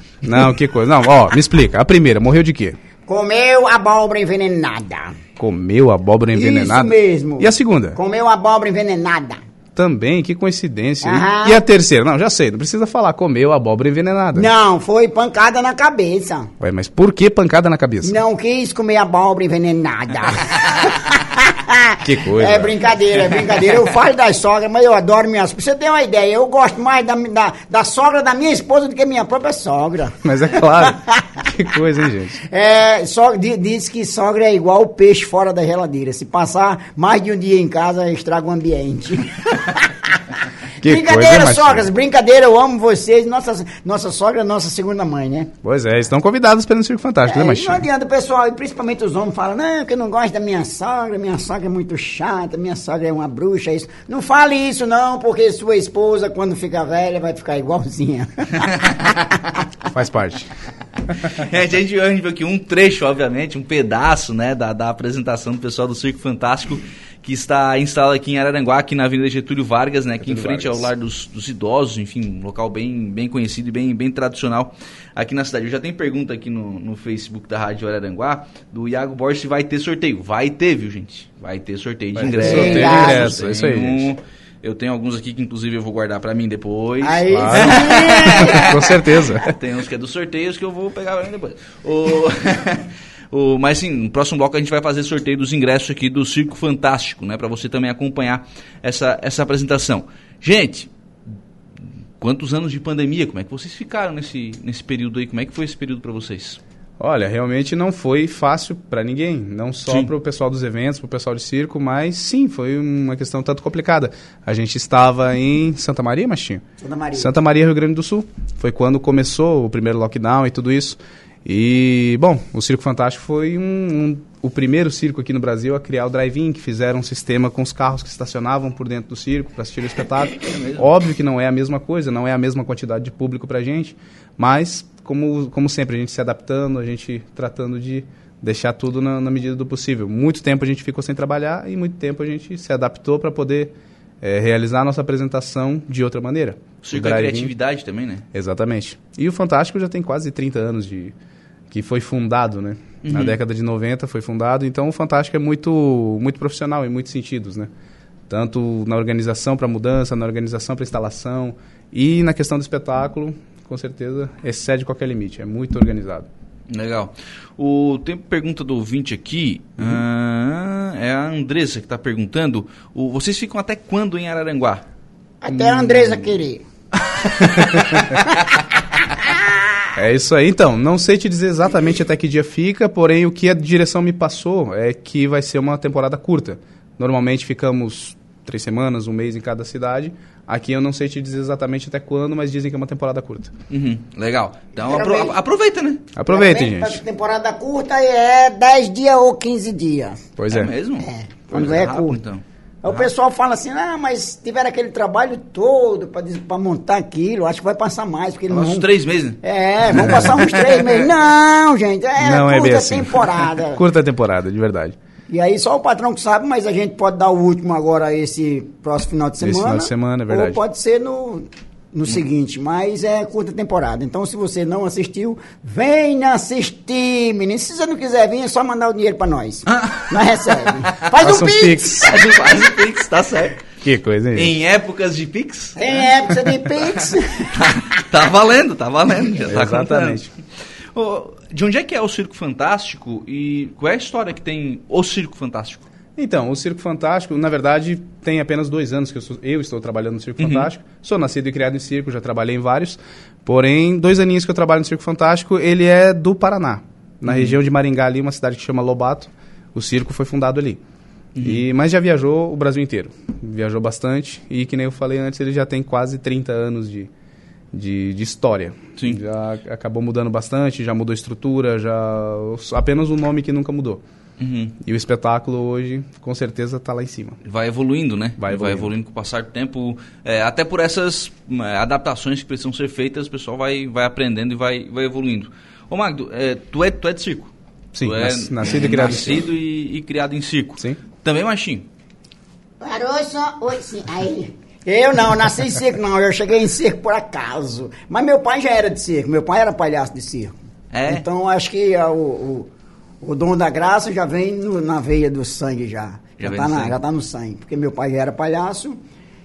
Não, que coisa. Não, ó, me explica. A primeira morreu de quê? Comeu abóbora envenenada. Comeu abóbora envenenada? Isso mesmo. E a segunda? Comeu abóbora envenenada. É. Também, que coincidência. hein? Aham. E a terceira? Não, já sei, não precisa falar. Comeu abóbora envenenada. Não, foi pancada na cabeça. Ué, mas por que pancada na cabeça? Não quis comer abóbora envenenada. Que coisa. É brincadeira, é brincadeira. Eu falo das sogras, mas eu adoro minhas. Pra você ter uma ideia, eu gosto mais da, da, da sogra da minha esposa do que minha própria sogra. Mas é claro. que coisa, hein, gente? É, so, di- diz que sogra é igual o peixe fora da geladeira. Se passar mais de um dia em casa, estraga o ambiente. Que brincadeira, coisa, Marcelo. sogras, brincadeira, eu amo vocês. Nossa, nossa sogra é nossa segunda mãe, né? Pois é, estão convidados pelo Circo Fantástico, É, né, não Machinho? adianta, o pessoal, e principalmente os homens, falam, não, que eu não gosto da minha sogra, minha sogra é muito chata, minha sogra é uma bruxa, isso. Não fale isso, não, porque sua esposa, quando fica velha, vai ficar igualzinha. Faz parte. É, a gente a gente viu aqui um trecho, obviamente, um pedaço, né, da, da apresentação do pessoal do Circo Fantástico, que está instalado aqui em Araranguá, aqui na Avenida Getúlio Vargas, né, aqui em Getúlio frente ao Vargas. Lar dos, dos Idosos, enfim, um local bem, bem conhecido e bem, bem tradicional aqui na cidade. Eu já tenho pergunta aqui no, no Facebook da Rádio Araranguá, do Iago Borges, se vai ter sorteio. Vai ter, viu, gente? Vai ter sorteio de Vai ter ingresso. sorteio de ingresso, é isso aí, Tem um- gente. Eu tenho alguns aqui que, inclusive, eu vou guardar pra mim depois. Aí Claro. Com certeza. Tem uns que é dos sorteios que eu vou pegar pra mim depois. O, o, mas sim, no próximo bloco a gente vai fazer sorteio dos ingressos aqui do Circo Fantástico, né? Pra você também acompanhar essa, essa apresentação. Gente, quantos anos de pandemia? Como é que vocês ficaram nesse, nesse período aí? Como é que foi esse período pra vocês? Olha, realmente não foi fácil pra ninguém, não só Sim. para o pessoal dos eventos, para o pessoal de circo, mas sim, foi uma questão tanto complicada. A gente estava em Santa Maria, Machinho? Santa Maria. Santa Maria, Rio Grande do Sul. Foi quando começou o primeiro lockdown e tudo isso. E, bom, o Circo Fantástico foi um, um- o primeiro circo aqui no Brasil a criar o drive-in, que fizeram um sistema com os carros que estacionavam por dentro do circo para assistir o espetáculo. Óbvio que não é a mesma coisa, não é a mesma quantidade de público para gente, mas, como, como sempre, a gente se adaptando, a gente tratando de deixar tudo na, na medida do possível. Muito tempo a gente ficou sem trabalhar e muito tempo a gente se adaptou para poder eh, realizar a nossa apresentação de outra maneira. O circo é drive-in- criatividade também, né? Exatamente. E o Fantástico já tem quase 30 anos de que foi fundado, né? Na década de 90 foi fundado, então o Fantástico é muito muito profissional em muitos sentidos, né? Tanto na organização para mudança, na organização para instalação e na questão do espetáculo, com certeza excede qualquer limite, é muito organizado. Legal. O tem pergunta do ouvinte aqui. ah, é a Andressa que está perguntando. O, vocês ficam até quando em Araranguá? Até a Andresa querer. É isso aí, então. Não sei te dizer exatamente até que dia fica, porém o que a direção me passou é que vai ser uma temporada curta. Normalmente ficamos três semanas, um mês em cada cidade. Aqui eu não sei te dizer exatamente até quando, mas dizem que é uma temporada curta. Uhum, legal. Então apro- Geralmente- aproveita, né? Aproveitem, Geralmente, gente. pra Temporada curta é 10 dias ou 15 dias. Pois é. mesmo? É, Pois quando é rápido, curto. então. Aí o pessoal fala assim, ah, mas tiveram aquele trabalho todo pra des- pra montar aquilo, acho que vai passar mais, porque eles não Nossos vão... três meses. É, vamos passar uns três meses. Não, gente, é não curta é bem assim. temporada. curta temporada, de verdade. E aí só o patrão que sabe, mas a gente pode dar o último agora esse próximo final de Esse semana. final de semana, é verdade. Hum. Ou pode ser no, no seguinte, mas é curta temporada. Então se você não assistiu, venha assistir, menino. Se você não quiser vir, é só mandar o dinheiro pra nós. Nós recebe. Faz Ah. Faça um um pix. pix. Faz o- faz o Pix, tá certo. Que coisa, hein? gente? Em épocas de Pix, Tem época de pix. tá valendo, tá valendo. Já tá Exatamente. contando. Ô, de onde é que é o Circo Fantástico e qual é a história que tem o Circo Fantástico? Então, o Circo Fantástico, na verdade, tem apenas dois anos que eu, sou- eu estou trabalhando no Circo Fantástico. Sou nascido e criado em circo, já trabalhei em vários. Porém, dois aninhos que eu trabalho no Circo Fantástico, ele é do Paraná. Na região de Maringá, ali, uma cidade que chama Lobato. O circo foi fundado ali. E, mas já viajou o Brasil inteiro. Viajou bastante. E, que nem eu falei antes, ele já tem quase 30 anos de, de, de história. Sim. Já acabou mudando bastante, já mudou a estrutura, já... Apenas o nome que nunca mudou. Uhum. E o espetáculo hoje, com certeza, está lá em cima. Vai evoluindo, né? Vai evoluindo. com o passar do tempo. é, até por essas hum, é, adaptações que precisam ser feitas, o pessoal vai, vai aprendendo e vai, vai evoluindo. Ô Magdo, é, tu, é, tu é de circo? Sim, Tu é nas- nascido e criado em circo. nascido e, e criado em circo. Sim. Também é machinho. Parou só. Oi, sim. Aí. Eu não, nasci em circo, não. Eu cheguei em circo por acaso. Mas meu pai já era de circo. Meu pai era palhaço de circo. É? Então acho que ah, o, o, o dom da graça já vem no- na veia do sangue já. Já Já, vem tá no na- sangue. já tá no sangue. Porque meu pai já era palhaço.